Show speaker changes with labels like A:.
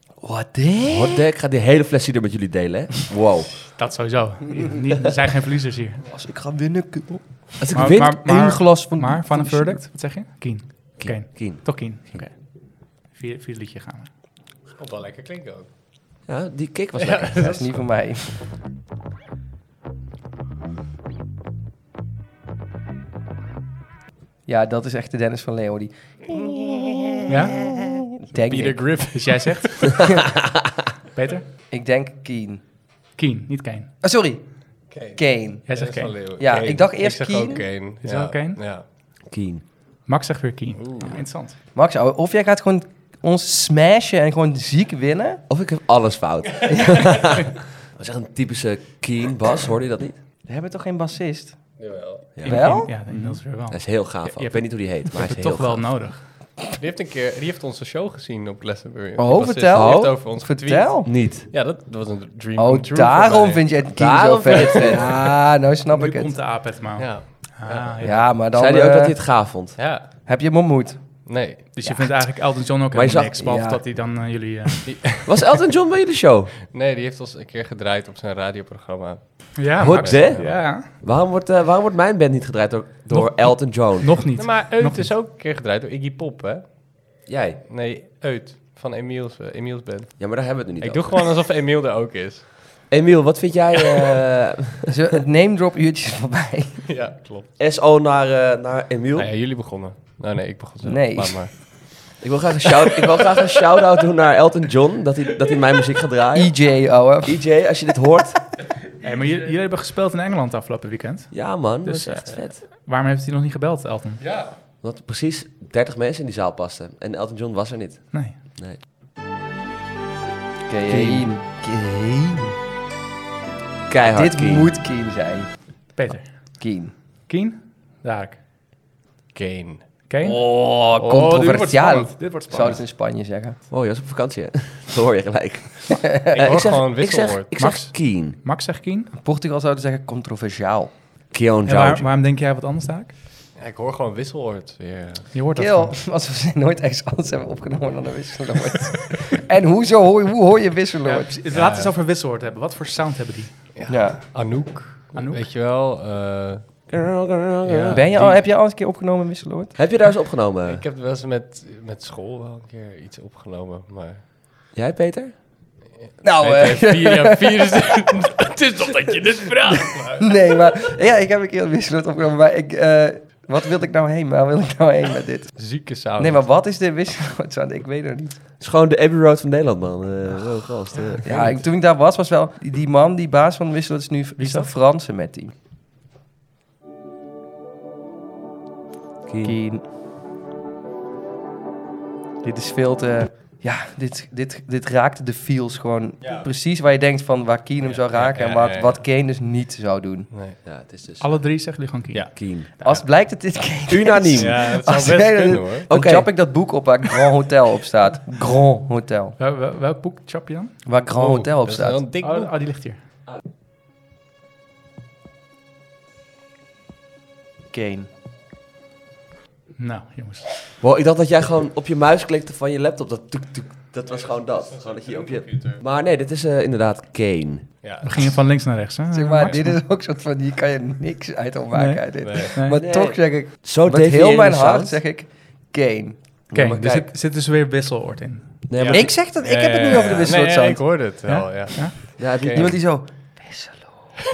A: What
B: Hot ik ga die hele fles hier met jullie delen, hè? Wow.
C: Dat sowieso. Niet- er zijn geen verliezers hier.
A: Als ik ga winnen, Oh, kerel.
B: Als ik
C: Maar-
B: win...
C: maar-
A: Eén glas van...
C: Maar, van een verdict, wat zeg je? Keen.
B: Keen.
C: Keen.
B: Keen.
C: Toch Keen. Oké. Vier, vier liedje gaan we.
D: Komt wel lekker klinken ook.
B: Ja, die kick was lekker.
A: Dat is niet van mij. Ja, dat is echt de Dennis van Leeuwen. Die
C: Ja?
A: denk
D: Peter
A: ik.
D: Griffin.
C: Dus jij zegt? Peter?
A: ik denk Keen.
C: Keen, niet Kane.
A: Ah, sorry.
D: Kane.
A: Kane.
C: Jij zegt Kane.
A: Ja, ik dacht eerst
D: ik zeg
A: Keane.
D: ook Kane.
C: Is
D: ja.
C: ook Kane?
D: Ja.
B: Keen.
C: Max zegt weer Keen. Ja, interessant.
A: Max, ouwe, of jij gaat gewoon ons smashen en gewoon ziek winnen.
B: Of ik heb alles fout. dat is echt een typische Keen Bas, hoorde je dat niet?
A: We hebben toch geen bassist?
D: Jawel.
B: Ja.
A: Wel?
C: Ja, inmiddels weer wel.
B: Hij is heel gaaf.
C: Je-
B: ook.
C: je
B: ik weet niet hoe die heet, maar hij
C: Dat
B: is
C: is
B: heel
C: toch wel
B: gaaf.
C: nodig.
D: Die heeft een keer, die heeft onze show gezien op Glastonbury.
A: Oh,
D: Die bassist,
A: vertel.
D: Die heeft over ons getweet.
A: Vertel.
B: Niet.
D: Ja, dat was een dream come
A: Oh,
D: true voor
A: daarom
D: mij.
A: vind je het Keen zo
B: Daarom
A: vet. Ja, nou snap
C: Nu
A: ik
C: komt
A: het.
C: de aap het maar.
D: Ja.
C: Ah, ja.
A: Ja, maar dan
B: Zei hij ook
A: eh,
B: dat hij het gaaf vond?
D: Ja.
A: heb je moed.
D: Nee.
C: Dus je vindt eigenlijk Elton John ook
B: Maar je
C: helemaal
B: zag-
C: niks, behalve
A: ja.
C: dat hij dan eh, jullie... eh,
B: Was Elton John bij jullie show?
D: Nee, die heeft ons een keer gedraaid op zijn radioprogramma.
C: ja,
B: Wat,
C: Max.
B: hè?
C: Ja,
B: Waarom wordt, eh, waarom wordt mijn band niet gedraaid door, door
C: Nog-
B: Elton John?
C: nog niet.
D: Nee, maar Eut
C: Nog
D: is ook een keer gedraaid door Iggy Pop, hè?
B: Jij?
D: Nee, Eut. Van Emiel's, eh, Emiel's band.
B: Ja, maar daar hebben we het nu
D: Ik
B: niet
D: doe gewoon alsof Emiel er ook is.
B: Emiel, wat vind jij... eh,
A: Zo, Het name drop uurtje is voorbij.
D: ja, klopt.
B: SO naar, eh, naar Emiel?
D: Nou ja, jullie begonnen. Nou nee, ik begon zelf.
A: Nee.
D: Laat maar.
B: Ik wil graag een shout- ik wil graag een shout-out doen naar Elton John, dat hij, dat hij mijn muziek gaat draaien.
A: EJ, ouwe.
B: EJ, als je dit hoort.
C: Hey, maar jullie, jullie hebben gespeeld in Engeland afgelopen weekend.
B: Ja man,
C: Dus,
B: dat is echt vet.
C: Waarom heeft hij nog niet gebeld, Elton?
D: Ja.
B: Omdat precies 30 mensen in die zaal pasten. En Elton John was er niet.
C: Nee.
B: Nee.
A: Keen. Keen.
B: Keihard
A: Dit
B: Keen.
A: moet Keen zijn.
C: Peter.
A: Keen.
C: Keen? Daak.
D: Kane.
C: Kane?
A: Oh,
C: Dit wordt
A: controversiaal.
C: spannend. Dit wordt
A: Zou het
C: spannend.
A: in Spanje zeggen.
B: Oh, je was op vakantie hè? Dat hoor je gelijk.
D: Ik
B: Eh,
D: hoor
B: zeg-
D: gewoon
B: ik zeg,
D: wisselwoord.
B: ik zeg
C: Max?
B: Keen.
C: Max zegt Keen.
A: In Portugal zouden ze zeggen controversiaal.
B: Keon
C: En waar-
B: George.
C: waarom denk jij wat anders, Daak?
D: Ja, ik hoor gewoon wisselwoord weer.
C: Je hoort dat
A: Kill,
C: gewoon.
A: als we ze nooit ergens anders hebben opgenomen dan een wisseloord. en hoezo, hoor, hoe hoor je
C: Ja,
A: wisseloord?
C: precies. Laten we het over wisselwoord hebben. Wat voor sound hebben die?
A: Ja.
D: Anouk.
C: Anouk?
D: Weet je wel? eh,
B: Girl, girl, girl.
D: ja,
A: Ben je
D: die-
A: al, heb je al eens een keer opgenomen wisseloord?
B: Heb je daar eens opgenomen?
D: Ik heb wel eens met, met school wel een keer iets opgenomen, maar...
B: Jij Peter?
A: Nou,
D: Peter, vier, ja, vier is... het is toch dat je dit vraagt, maar...
A: nee, maar ja, ik heb een keer wisseloord opgenomen, maar ik, eh, wat wil ik nou heen? Waar wil ik nou heen met dit?
D: Zieke sound.
A: Nee, maar wat is de wisseloord? sound? Ik weet het niet.
B: Het is gewoon de Abbey Road van Nederland man. Eh, wel gast, eh.
A: Ja, ik- toen ik daar was, was wel die, die man, die baas van wisseloord is nu Wie
C: is dat?
A: Fransen met die.
B: Keen.
A: Keen. Dit is veel te... Ja, dit, dit, dit raakt de feels gewoon
D: Ja.
A: precies waar je denkt van waar Keen hem
D: Ja,
A: zou raken
D: ja,
A: en
D: ja,
A: wat,
D: ja, ja.
A: wat Kane dus niet zou doen.
D: Nee.
B: Ja, het is dus
C: Alle drie zeggen jullie gewoon Keen.
D: Ja.
B: Keen.
A: Als het blijkt dat dit Kane is,
B: Unaniem.
D: Ja, dat
A: Als
D: zou best
A: jij dat-
D: kunnen, hoor.
A: dan
B: Oké.
A: chap ik dat boek op waar Grand Hotel op staat. Grand Hotel.
C: Wel- wel- welk boek chap je dan?
A: Waar Grand
D: Oh,
A: Hotel op
D: dat is wel
A: staat.
D: een dik
C: Oh,
D: boek.
C: oh, die ligt hier.
A: Kane.
C: Nou, jongens.
B: Wow, ik dacht dat jij gewoon op je muis klikte van je laptop. Dat, tuk, tuk, dat was gewoon dat. Gewoon dat je op je... Maar nee, dit is eh, inderdaad Kane.
D: Ja.
C: We gingen van links naar rechts, hè?
A: Zeg maar,
C: Max?
A: dit is ook soort van, hier kan je niks uit opmaken
C: Nee.
A: uit dit.
D: Nee.
C: Nee.
A: Maar
B: Nee.
A: toch zeg ik,
B: Zo
A: met heel mijn hart
B: hart.
A: zeg ik, Kane.
C: Oké,
B: Ja, maar
C: dus
B: kijk.
C: er zit dus weer wisseloord in.
B: Nee, maar
D: Ja.
A: Ik zeg dat, ik heb het nu over de
D: Nee,
A: wisseloord
D: nee,
A: sound.
D: ik hoorde het wel, ja.
B: ja, het-
D: Oké.
A: Iemand die zo...